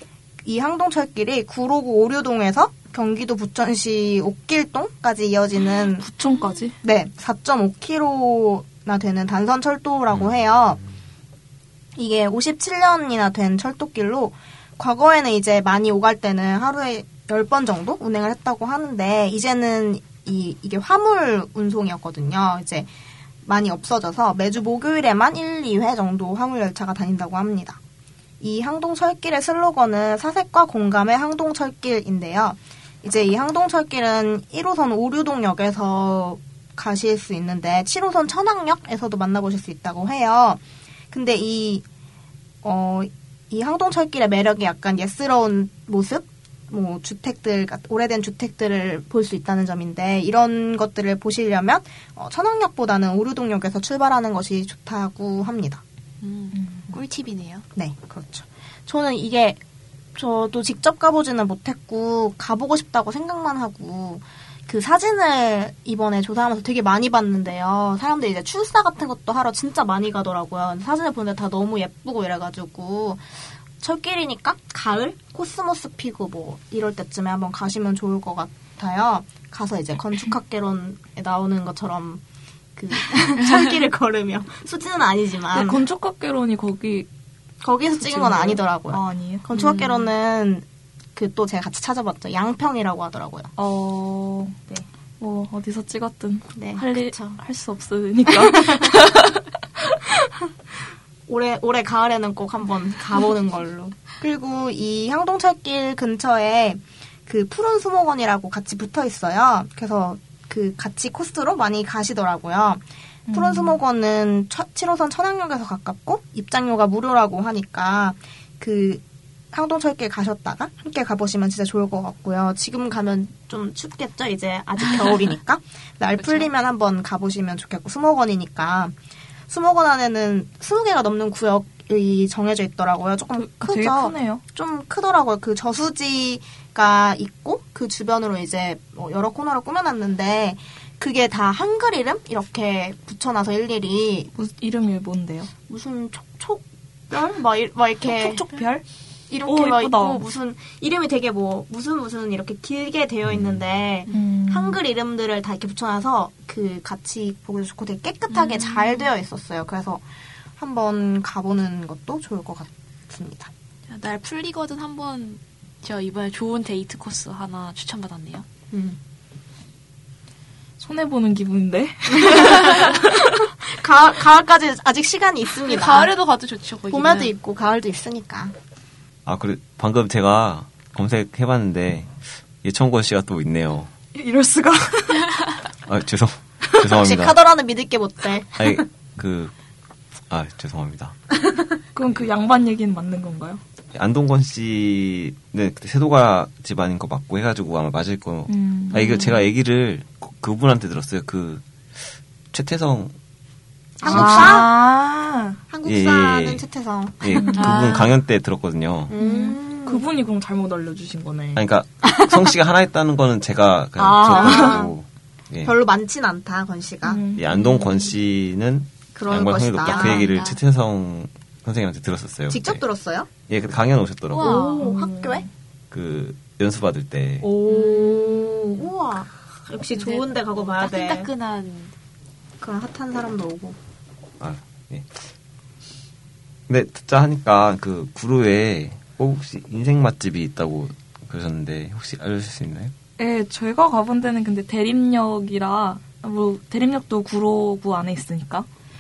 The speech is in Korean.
이 항동 철길이 구로구 오류동에서 경기도 부천시 옥길동까지 이어지는 부천까지? 네, 4.5km나 되는 단선 철도라고 해요. 이게 57년이나 된 철도길로 과거에는 이제 많이 오갈 때는 하루에 10번 정도 운행을 했다고 하는데 이제는 이, 이게 화물 운송이었거든요. 이제 많이 없어져서 매주 목요일에만 1, 2회 정도 화물 열차가 다닌다고 합니다. 이 항동철길의 슬로건은 사색과 공감의 항동철길인데요. 이제 이 항동철길은 1호선 오류동역에서 가실 수 있는데 7호선 천왕역에서도 만나보실 수 있다고 해요. 근데 이, 어, 이 항동철길의 매력이 약간 예스러운 모습? 뭐, 주택들, 같- 오래된 주택들을 볼 수 있다는 점인데, 이런 것들을 보시려면, 어, 천왕역보다는 오류동역에서 출발하는 것이 좋다고 합니다. 음, 꿀팁이네요. 네, 그렇죠. 저는 이게 저도 직접 가보지는 못했고 가보고 싶다고 생각만 하고 그 사진을 이번에 조사하면서 되게 많이 봤는데요. 사람들이 이제 출사 같은 것도 하러 진짜 많이 가더라고요. 근데 사진을 보는데 다 너무 예쁘고 이래가지고 철길이니까 가을 코스모스 피고 뭐 이럴 때쯤에 한번 가시면 좋을 것 같아요. 가서 이제 건축학개론에 나오는 것처럼 그 철길을 걸으며 수지는 아니지만 네, 건축학개론이 거기 거기서 찍은 건 아니더라고요. 아, 아니에요? 건축학개론은 그 또 제가 같이 찾아봤죠. 양평이라고 하더라고요. 어, 네. 뭐 어디서 찍었든 네, 할할수 없으니까 올해 올해 가을에는 꼭 한번 가보는 걸로. 그리고 이 향동철길 근처에 그 푸른 수목원이라고 같이 붙어 있어요. 그래서 그 같이 코스로 많이 가시더라고요. 푸른 음. 수목원은 처- 7호선 천왕역에서 가깝고 입장료가 무료라고 하니까 그 항동철길 가셨다가 함께 가보시면 진짜 좋을 것 같고요. 지금 가면 좀 춥겠죠? 이제 아직 겨울이니까. 날 풀리면 한번 가보시면 좋겠고 수목원이니까 수목원 안에는 20개가 넘는 구역이 정해져 있더라고요. 조금 크죠? 그, 되게 크네요. 좀 크더라고요. 그 저수지가 있고 그 주변으로 이제 뭐 여러 코너를 꾸며놨는데 그게 다 한글 이름 이렇게 붙여놔서 일일이 무슨 뭐 이름이 뭔데요? 무슨 촉촉별 막, 이- 막 이렇게 촉촉별? 이렇게 오, 막 이쁘다. 있고 무슨 이름이 되게 뭐 무슨 무슨 이렇게 길게 되어 있는데 음. 한글 이름들을 다 이렇게 붙여놔서 그 같이 보기도 좋고 되게 음. 깨끗하게 잘 되어 있었어요. 그래서 한번 가보는 것도 좋을 것 같습니다. 야, 날 풀리거든 한번 제가 이번에 좋은 데이트 코스 하나 추천받았네요. 음. 손해 보는 기분인데. 가을, 가을까지 아직 시간이 있습니다. 가을에도 가도 좋죠. 거기는. 봄에도 있고 가을도 있으니까. 아, 그래 방금 제가 검색해봤는데 예천권 씨가 또 있네요. 이럴 수가. 아, 죄송 역시 죄송합니다. 카더라는 믿을 게 못돼. 아니 그아 죄송합니다. 그럼 그 양반 얘기는 맞는 건가요? 안동권 씨는 그때 세도가 집안인 거 맞고 해가지고 아마 맞을 거. 음. 아 이거 제가 얘기를 그- 그분한테 들었어요. 그 최태성 한국사? 아, 한국사는 예, 예. 채태성. 예, 그분 강연 때 들었거든요. 아. 음. 그분이 그럼 잘못 알려주신 거네. 아니, 그러니까 성씨가 하나 있다는 거는 제가 그냥 아. 들었고 예. 음. 별로 많진 않다, 권 씨가. 음. 이 예, 안동권 씨는 그런 양반 성이 것이다. 높다. 그 얘기를 아. 최태성 선생님한테 들었었어요. 직접 그때. 들었어요? 예, 그때 강연 오셨더라고. 요 우와. 오, 학교에? 그 연수 받을 때. 오, 우와. 역시 좋은 데 가고 봐야 돼. 따끈따끈한 그런 핫한 사람도 오고. 아, 예. 근데 듣자 하니까 그 구루에 혹시 인생 맛집이 있다고 그러셨는데 혹시 알려주실 수 있나요? 예, 제가 가본 데는 근데 대림역이라 뭐 대림역도 구로구 안에 있으니까